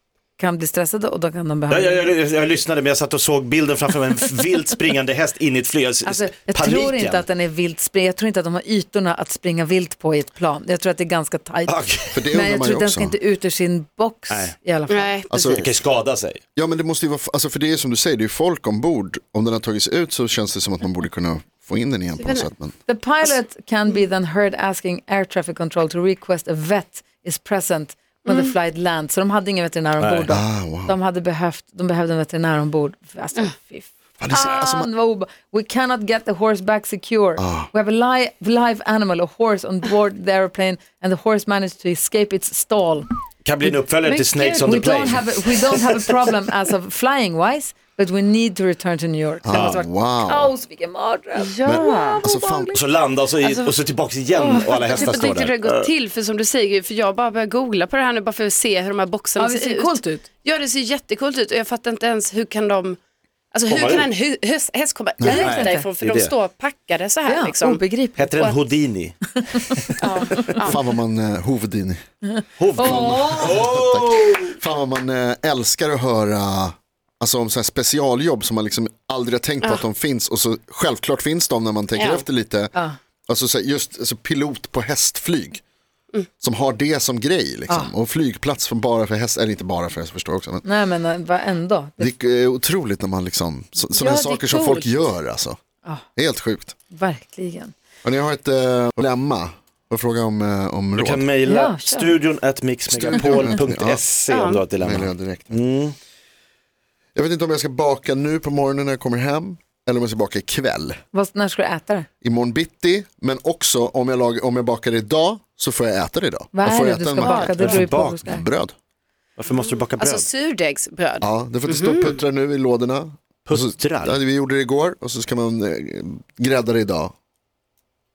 kan bli stressade och då kan de behöva. Jag, jag, jag, jag lyssnade men jag satt och såg bilden framför mig, en vilt springande häst in i ett flyg. Jag- Alltså, jag Paniken. tror inte att den är vilt spring. Jag tror inte att de har ytorna att springa vilt på i ett plan. Jag tror att det är ganska tajt. Okej, För det Men undrar jag tror man ju att den också. ska inte ut ur sin box Nej. i alla fall. Nej, Alltså, precis. den kan ju skada sig. Ja men det måste ju vara, alltså för det är som du säger, det är ju folk ombord. Om den har tagits ut så känns det som att man borde kunna få in den igen på något sätt. Men The pilot can be then heard asking air traffic control to request a vet is present when the flight lands. Så de hade ingen veterinär ombord då. Ah, wow. De hade behövt, de behövde en veterinär ombord. Alltså, fy fan, det är så, alltså, man, fan Ah. vad obe- We cannot get the horse back secure. We have a li live animal, a horse on board the airplane and the horse managed to escape its stall. Kan bli en uppföljare till Snakes on we the plane. Don't have a, we don't have a problem as of flying wise, but we need to return to New York. Det måste varit wow. kaos, vilken mardröm. Ja. alltså, fan, Och så landa och så, Alltså, i, och så tillbaks igen Mm, och alla hästar Jag typ står inte hur det där. har gått till, för som du säger, för jag bara börjar googla på det här nu bara för att se hur de här boxarna Ja, det ser, ser ut. coolt ut. Ja, det ser jättekult ut och jag fattar inte ens hur kan de, alltså hur Komma kan ut. en hö- höst, häst komma Nej. ut Nej. därifrån för Det är de det. står packade så här Ja, liksom. Obegripligt. Hette den Houdini? fan vad man, eh, Hovedin. Hovdin. Fan vad man eh, älskar att höra alltså, om så här specialjobb som man liksom aldrig har tänkt Ah. på att de finns. Och så självklart finns de när man tänker Ja. efter lite. Ah. Alltså så här, just alltså, pilot på hästflyg. Mm. Som har det som grej liksom. Ah. Och flygplats som bara för häst, eller inte bara för häst förstår jag också. Men Nej men eh, vad ändå. det är eh, otroligt när man liksom, så- sådana Ja, här det är saker som folk coolt. gör alltså. Helt sjukt. Verkligen. Och jag har ett eh, dilemma och fråga om, eh, om Du råd. kan Ja, mejla kör. studion at mixmegapol.se om du har ett Mejlar dilemma. jag direkt. Mm. Jag vet inte om jag ska baka nu på morgonen när jag kommer hem eller om jag ska baka ikväll. Vad, när ska du äta det? Imorgon bitti, men också om jag, lag, om jag bakar idag så får jag äta det idag. Vad jag är får det du äta ska en baka? baguette. Det beror ju på Bak- vad du ska äta. Bröd. Varför måste du baka bröd? Alltså surdegsbröd. Ja, det får inte stå Mhm. och puttra nu i lådorna. Och så- Puttrar? Ja, vi gjorde det igår och så ska man eh, grädda det idag.